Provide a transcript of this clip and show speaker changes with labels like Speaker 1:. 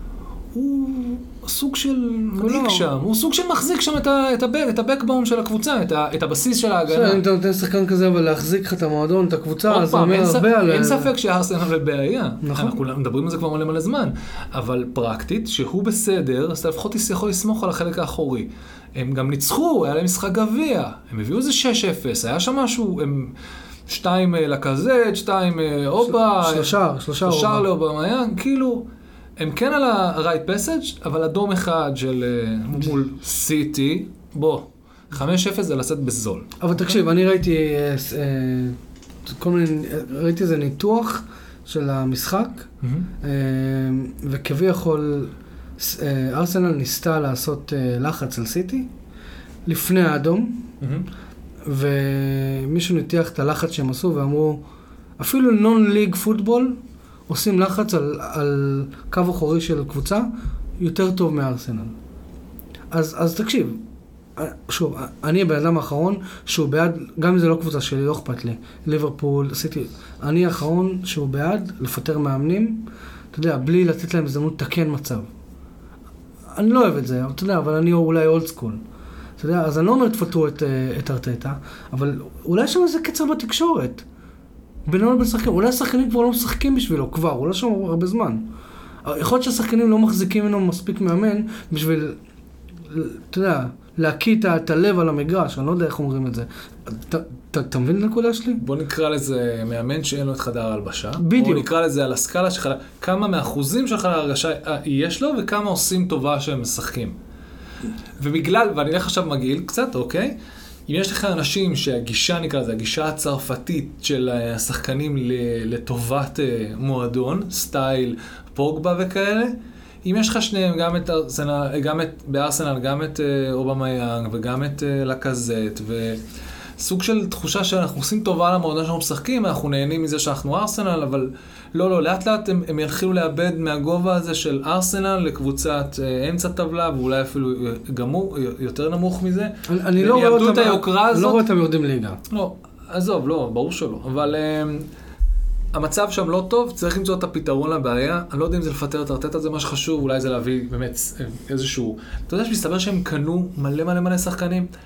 Speaker 1: הוא
Speaker 2: סוג של...
Speaker 1: מנהיג
Speaker 2: לא.
Speaker 1: שם, הוא סוג של מחזיק שם את, ה, את, הבק, את הבקבון של הקבוצה, את, ה, את הבסיס של ההגנה.
Speaker 2: בסדר, אם אתה נותן לשחקן כזה אבל להחזיק לך את המועדון, את הקבוצה,
Speaker 1: עוד
Speaker 2: אז זה
Speaker 1: פעם,
Speaker 2: אומר
Speaker 1: אין, ספ...
Speaker 2: הרבה על...
Speaker 1: אין ספק שארסנל בבעיה.
Speaker 2: נכון.
Speaker 1: אנחנו כולם מדברים על זה כבר מלא מלא זמן. אבל פרקטית, שהוא בסדר, אז אתה לפחות יכול לסמוך על החלק האחורי. הם גם ניצחו, היה להם משחק גביע. הם הביאו איזה 6-0, היה שם משהו, הם... שתיים אה, לקזט, שתיים אה, אובה.
Speaker 2: שלושה, שלושה
Speaker 1: שלושה
Speaker 2: אובה.
Speaker 1: לאובמיאן, כאילו, הם כן על ה-right passage, אבל אדום אחד של אה, מול סיטי, בוא, 5-0 זה לצאת בזול.
Speaker 2: אבל תקשיב, אני ראיתי אה, ס- אה, כל מיני, אה, ראיתי איזה ניתוח של המשחק, אה, וכביכול ס- אה, ארסנל ניסתה לעשות אה, לחץ על סיטי לפני האדום, ומישהו ניתח את הלחץ שהם עשו ואמרו, אפילו נון ליג פוטבול עושים לחץ על, על קו אחורי של קבוצה יותר טוב מארסנל. אז, אז תקשיב, אה, שוב, אני הבן אדם האחרון שהוא בעד, גם אם זה לא קבוצה שלי, לא אכפת לי, ליברפול, עשיתי, אני האחרון שהוא בעד לפטר מאמנים, אתה יודע, בלי לתת להם הזדמנות לתקן מצב. אני לא אוהב את זה, אבל אתה יודע, אבל אני אולי אולד סקול. אתה יודע, אז אני לא אומר תפטרו את, אה, את ארטטה, אבל אולי יש שם איזה קצר בתקשורת. בינינו לבין שחקנים, אולי השחקנים כבר לא משחקים בשבילו, כבר, אולי יש שם הרבה זמן. יכול להיות שהשחקנים לא מחזיקים ממנו מספיק מאמן בשביל, אתה יודע, להקיא את ה- את הלב על המגרש, אני לא יודע איך אומרים את זה. אתה- אתה אתה מבין את הנקודה שלי?
Speaker 1: בוא נקרא לזה מאמן שאין לו את חדר ההלבשה.
Speaker 2: בדיוק.
Speaker 1: בוא נקרא לזה על הסקאלה של חדר, כמה מאחוזים של חדר ההרגשה אה, יש לו וכמה עושים טובה שהם משחקים.
Speaker 2: Mm.
Speaker 1: ובגלל, ואני אלך עכשיו מגעיל קצת, אוקיי? אם יש לך אנשים שהגישה, נקרא לזה, הגישה הצרפתית של אה, השחקנים ל- לטובת אה, מועדון, סטייל פוגבה וכאלה, אם יש לך שניהם, גם את, ארסנל, גם את בארסנל, גם את אה, אובמה יאנג וגם את אה, לקזט, וסוג של תחושה שאנחנו עושים טובה למועדון שאנחנו משחקים, אנחנו נהנים מזה שאנחנו ארסנל, אבל לא, לא, לאט לאט הם, הם יתחילו לאבד מהגובה הזה של ארסנל לקבוצת אה, אמצע טבלה, ואולי אפילו אה, גמור, אה, יותר נמוך מזה.
Speaker 2: אני- אני לא רואה
Speaker 1: הם יאבדו
Speaker 2: אותם,
Speaker 1: את היוקרה
Speaker 2: אני לא
Speaker 1: הזאת.
Speaker 2: רואה אותם יורדים ליגה.
Speaker 1: לא, עזוב, לא, ברור שלא. אבל אמ, המצב שם לא טוב, צריך למצוא את הפתרון לבעיה. אני לא יודע אם זה לפטר את ארטטה, זה מה שחשוב, אולי זה להביא באמת אמ, איזשהו... אתה יודע שמסתבר שהם קנו מלא מלא מלא שחקנים.